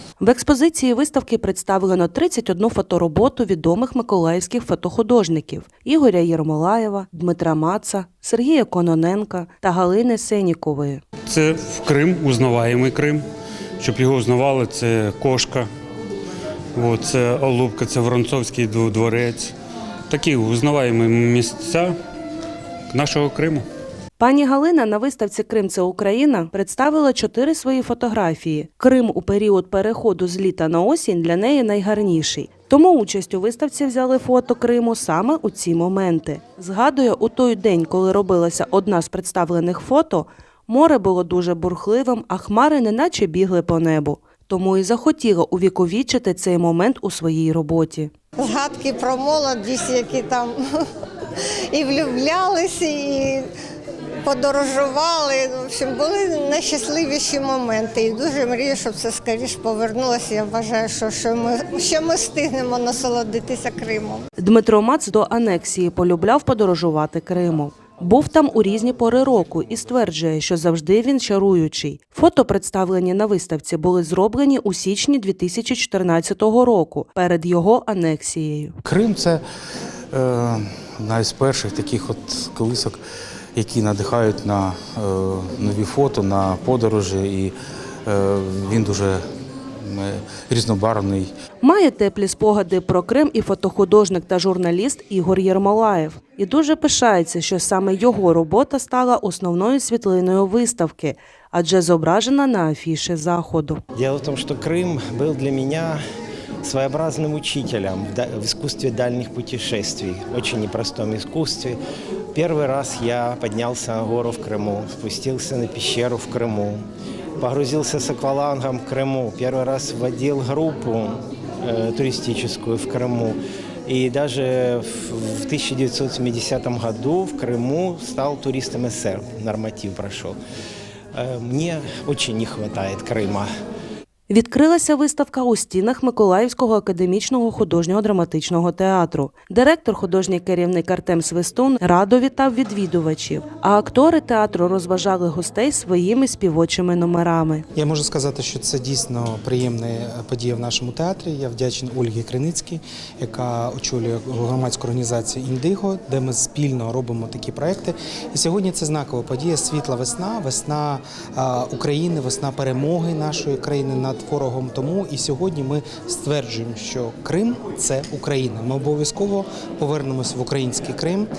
В експозиції виставки представлено 31 фотороботу відомих миколаївських фотохудожників Ігоря Єрмолаєва, Дмитра Маца, Сергія Кононенка та Галини Сенікової. Це в Крим, узнаваємий Крим. Щоб його узнавали, це кошка, це Олубка, це Воронцовський дво- дворець. Такі узнаваємі місця нашого Криму. Пані Галина на виставці Крим це Україна представила чотири свої фотографії. Крим у період переходу з літа на осінь для неї найгарніший. Тому участь у виставці взяли фото Криму саме у ці моменти. Згадує, у той день, коли робилася одна з представлених фото, море було дуже бурхливим, а хмари неначе бігли по небу. Тому і захотіла увіковічити цей момент у своїй роботі. згадки про молодість, які там і влюблялися, і подорожували. В общем, були найщасливіші моменти. І дуже мрію, щоб це скоріше повернулося. Я вважаю, що, що, ми, що ми встигнемо насолодитися Кримом. Дмитро Мац до анексії полюбляв подорожувати Криму. Був там у різні пори року і стверджує, що завжди він чаруючий. Фото, представлені на виставці, були зроблені у січні 2014 року перед його анексією. Крим це е, одна з перших таких от колисок, які надихають на е, нові фото, на подорожі. І е, він дуже е, різнобарвний. Має теплі спогади про Крим і фотохудожник та журналіст Ігор Єрмолаєв. І дуже пишається, що саме його робота стала основною світлиною виставки, адже зображена на афіші заходу. Діло в тому, що Крим був для мене своєобразним учителем в искусстве дальніх путешествий, очень непростом іскусстві. Первый раз я поднялся на гору в Крыму, спустился на пещеру в Крыму, погрузился с аквалангом в Крыму. Первый раз вводил группу э, туристическую в Крыму. И даже в 1970 году в Крыму стал туристом СССР, норматив прошел. Э, мне очень не хватает Крыма. Відкрилася виставка у стінах Миколаївського академічного художнього драматичного театру. Директор, художній керівник Артем Свистун радо вітав відвідувачів, а актори театру розважали гостей своїми співочими номерами. Я можу сказати, що це дійсно приємна подія в нашому театрі. Я вдячний Ольгі Криницькій, яка очолює громадську організацію Індиго, де ми спільно робимо такі проекти. І сьогодні це знакова подія Світла весна, весна України, весна перемоги нашої країни над ворогом. Тому і сьогодні ми стверджуємо, що Крим це Україна. Ми обов'язково повернемось в український Крим.